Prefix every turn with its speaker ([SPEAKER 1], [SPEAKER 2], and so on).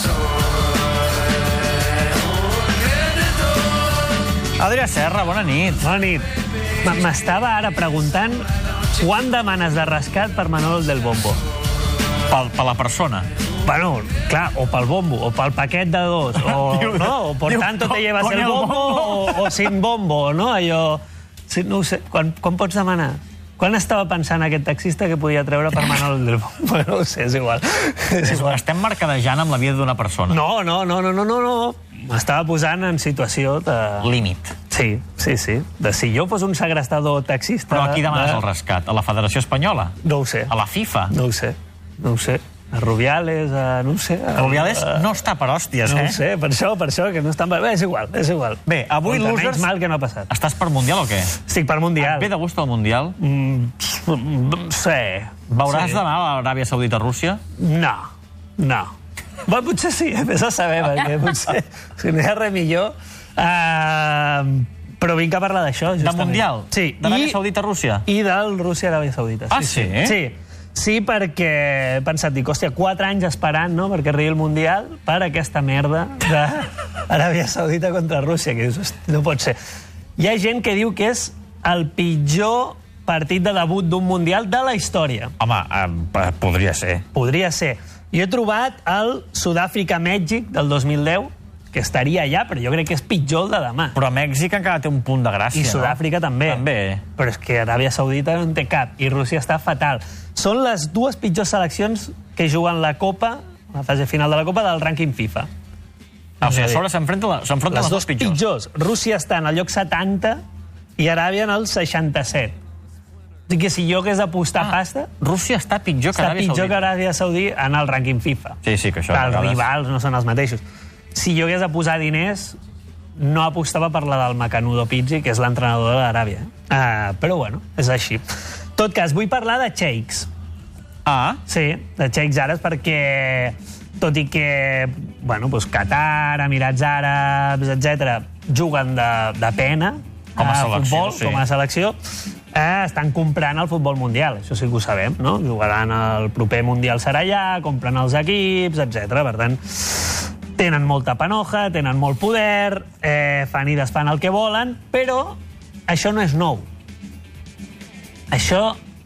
[SPEAKER 1] Adrià Serra, bona nit.
[SPEAKER 2] Bona nit. M- M'estava ara preguntant quan demanes de rescat per Manolo del Bombo.
[SPEAKER 1] Pel, per la persona.
[SPEAKER 2] Bueno, clar, o pel bombo, o pel paquet de dos, o,
[SPEAKER 1] Diu-
[SPEAKER 2] no, o por
[SPEAKER 1] diu,
[SPEAKER 2] tanto te
[SPEAKER 1] "Con-
[SPEAKER 2] llevas
[SPEAKER 1] con
[SPEAKER 2] el
[SPEAKER 1] el
[SPEAKER 2] bombo,
[SPEAKER 1] bombo".
[SPEAKER 2] O, o sin bombo, no? Allò... Sí, no ho sé, quan, quan pots demanar? Quan estava pensant aquest taxista que podia treure per Manolo del Bombo? No ho sé, és igual. És igual.
[SPEAKER 1] Estem mercadejant amb la vida d'una persona.
[SPEAKER 2] No, no, no, no, no, no, no. M'estava posant en situació de...
[SPEAKER 1] Límit.
[SPEAKER 2] Sí, sí, sí. De si jo fos un segrestador taxista...
[SPEAKER 1] Però aquí demanes
[SPEAKER 2] de...
[SPEAKER 1] el rescat. A la Federació Espanyola?
[SPEAKER 2] No ho sé.
[SPEAKER 1] A la FIFA?
[SPEAKER 2] No ho sé, no ho sé. A Rubiales, a... no ho sé. A...
[SPEAKER 1] Rubiales no està per hòsties,
[SPEAKER 2] No
[SPEAKER 1] eh?
[SPEAKER 2] ho sé, per això, per això, que no estan... Bé, és igual, és igual.
[SPEAKER 1] Bé, avui
[SPEAKER 2] Doncs,
[SPEAKER 1] losers-
[SPEAKER 2] Menys mal que no ha passat.
[SPEAKER 1] Estàs per Mundial o què?
[SPEAKER 2] Estic per Mundial.
[SPEAKER 1] Ve de gust al Mundial?
[SPEAKER 2] Mm, mm, sí.
[SPEAKER 1] Veuràs
[SPEAKER 2] sí.
[SPEAKER 1] demà a Aràbia Saudita a Rússia?
[SPEAKER 2] No, no. Bé, potser sí, vés a saber, perquè potser si no hi ha res millor... Uh, però vinc a parlar d'això,
[SPEAKER 1] De
[SPEAKER 2] justament.
[SPEAKER 1] Mundial?
[SPEAKER 2] Sí.
[SPEAKER 1] D'Aràbia
[SPEAKER 2] i-
[SPEAKER 1] Saudita a Rússia?
[SPEAKER 2] I del Rússia-Aràbia Saudita.
[SPEAKER 1] Ah, sí?
[SPEAKER 2] Sí. Sí, perquè he pensat, dic, hòstia, quatre anys esperant, no?, perquè arribi el Mundial per aquesta merda d'Aràbia Saudita contra Rússia, que dius, "Hosti, no pot ser. Hi ha gent que diu que és el pitjor partit de debut d'un Mundial de la història.
[SPEAKER 1] Home, eh, podria ser.
[SPEAKER 2] Podria ser. Jo he trobat el Sud-àfrica-Mèxic del 2010, que estaria allà, però jo crec que és pitjor el de demà.
[SPEAKER 1] Però Mèxic encara té un punt de gràcia,
[SPEAKER 2] I Sud-àfrica
[SPEAKER 1] no?
[SPEAKER 2] també.
[SPEAKER 1] També. eh?
[SPEAKER 2] Però és que Aràbia Saudita no en té cap i Rússia està fatal. Són les dues pitjors seleccions que juguen la Copa, la fase final de la Copa, del rànquing FIFA.
[SPEAKER 1] Ah, o sigui, a
[SPEAKER 2] Sí.
[SPEAKER 1] sobre s'enfronten la- s'enfronten les, les
[SPEAKER 2] les
[SPEAKER 1] dues
[SPEAKER 2] dues
[SPEAKER 1] pitjors.
[SPEAKER 2] pitjors. Rússia està en el lloc 70 i Aràbia en el 67. O sigui que si jo hagués d'apostar ah, pasta,
[SPEAKER 1] Rússia està pitjor que
[SPEAKER 2] està
[SPEAKER 1] Aràbia
[SPEAKER 2] pitjor que
[SPEAKER 1] Saudita.
[SPEAKER 2] Aràbia Saudí en el rànquing FIFA.
[SPEAKER 1] Sí, sí, que això a
[SPEAKER 2] Els
[SPEAKER 1] vegades-
[SPEAKER 2] rivals no són els mateixos. Si jo hagués de posar diners, no apostava per la del Macanudo Pizzi, que és l'entrenador de l'Aràbia. Uh, però bueno, és així. Tot cas, vull parlar de xeics.
[SPEAKER 1] Ah,
[SPEAKER 2] Sí, de xeics àrabs, perquè tot i que bueno, doncs Qatar, Emirats Àrabs, etc juguen de, de pena
[SPEAKER 1] Com a selecció,
[SPEAKER 2] futbol,
[SPEAKER 1] sí.
[SPEAKER 2] com a selecció, eh, estan comprant el futbol mundial, això sí que ho sabem, no? Jugaran el proper mundial serà allà, compren els equips, etc. Per tant, tenen molta panoja, tenen molt poder, eh, fan i desfan el que volen, però això no és nou. Això